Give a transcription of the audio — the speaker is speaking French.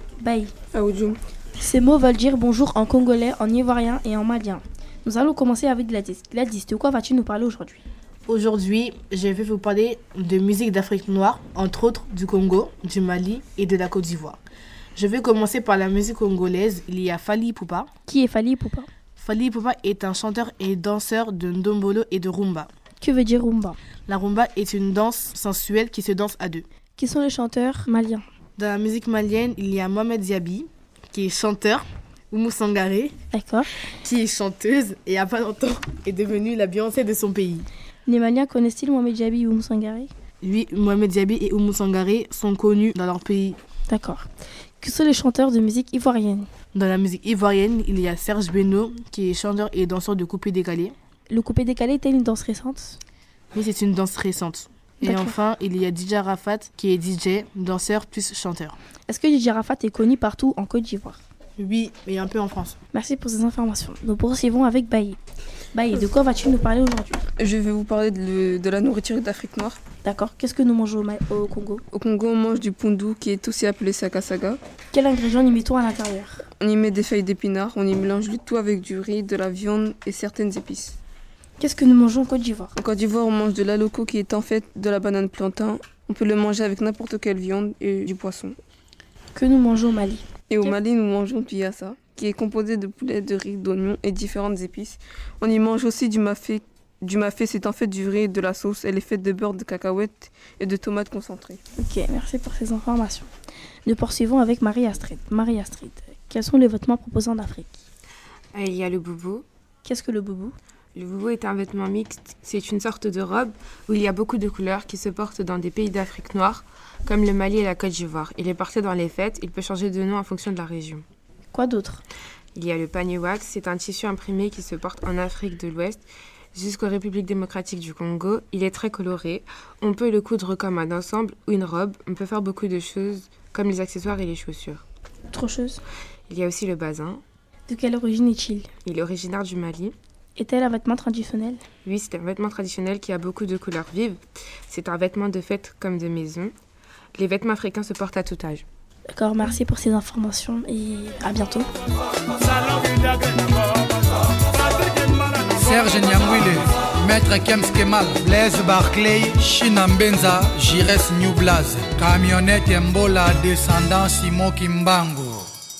Baï. Aoudjou. Ces mots veulent dire bonjour en congolais, en ivoirien et en malien. Nous allons commencer avec Gladys. Gladys, de quoi vas-tu nous parler aujourd'hui Aujourd'hui, je vais vous parler de musique d'Afrique noire, entre autres du Congo, du Mali et de la Côte d'Ivoire. Je vais commencer par la musique congolaise. Il y a Fali Poupa. Qui est Fali Poupa Fali Poupa est un chanteur et danseur de ndombolo et de rumba. Que veut dire rumba La rumba est une danse sensuelle qui se danse à deux. Qui sont les chanteurs maliens Dans la musique malienne, il y a Mohamed Diaby, qui est chanteur, Oumou Sangaré, D'accord. qui est chanteuse et à pas longtemps est devenue la Beyoncé de son pays. Les maliens connaissent-ils Mohamed Djabi ou Moussangari Lui, Mohamed Diaby et Oumou Sangaré sont connus dans leur pays. D'accord. Qui sont les chanteurs de musique ivoirienne Dans la musique ivoirienne, il y a Serge Beno, qui est chanteur et danseur de coupé décalé, Le coupé décalé était une danse récente mais c'est une danse récente. Et D'accord. enfin, il y a DJ Rafat, qui est DJ, danseur plus chanteur. Est-ce que Didier Rafat est connu partout en Côte d'Ivoire Oui, mais un peu en France. Merci pour ces informations. Nous poursuivons avec Baye. Baye, de quoi vas-tu nous parler aujourd'hui Je vais vous parler de, le- de la nourriture d'Afrique noire. D'accord, qu'est-ce que nous mangeons au, Ma- au Congo Au Congo, on mange du pundu qui est aussi appelé sakasaga. Quels ingrédients y mettons à l'intérieur On y met des feuilles d'épinards, on y mélange le tout avec du riz, de la viande et certaines épices. Qu'est-ce que nous mangeons en Côte d'Ivoire En Côte d'Ivoire, on mange de l'aloco qui est en fait de la banane plantain. On peut le manger avec n'importe quelle viande et du poisson. Que nous mangeons au Mali Et au Ok. Mali, nous mangeons du yassa, qui est composé de poulet, de riz, d'oignons et différentes épices. On y mange aussi du mafé. Du mafé, c'est en fait du riz, de la sauce. Elle est faite de beurre, de cacahuètes et de tomates concentrées. Ok, merci pour ces informations. Nous poursuivons avec Marie Astrid. Marie Astrid, quels sont les vêtements proposés en Afrique Euh, Il y a le boubou. Qu'est-ce que le boubou Le boubou est un vêtement mixte. C'est une sorte de robe où il y a beaucoup de couleurs qui se portent dans des pays d'Afrique noire, comme le Mali et la Côte d'Ivoire. Il est porté dans les fêtes. Il peut changer de nom en fonction de la région. Quoi d'autre Il y a le panier wax. C'est un tissu imprimé qui se porte en Afrique de l'Ouest jusqu'aux Républiques démocratiques du Congo. Il est très coloré. On peut le coudre comme un ensemble ou une robe. On peut faire beaucoup de choses, comme les accessoires et les chaussures. Trocheuse Il y a aussi le bazin. De quelle origine est-il Il est originaire du Mali. Est-elle un vêtement traditionnel Oui, c'est un vêtement traditionnel qui a beaucoup de couleurs vives. C'est un vêtement de fête comme de maison. Les vêtements africains se portent à tout âge. D'accord, merci pour ces informations et à bientôt. Serge Nyamwile, Maître Kems Kemal, Blaise Barclay, China Mbenza, Jires New Blaze, Camionnette Mbola, descendant Simo Kimbango.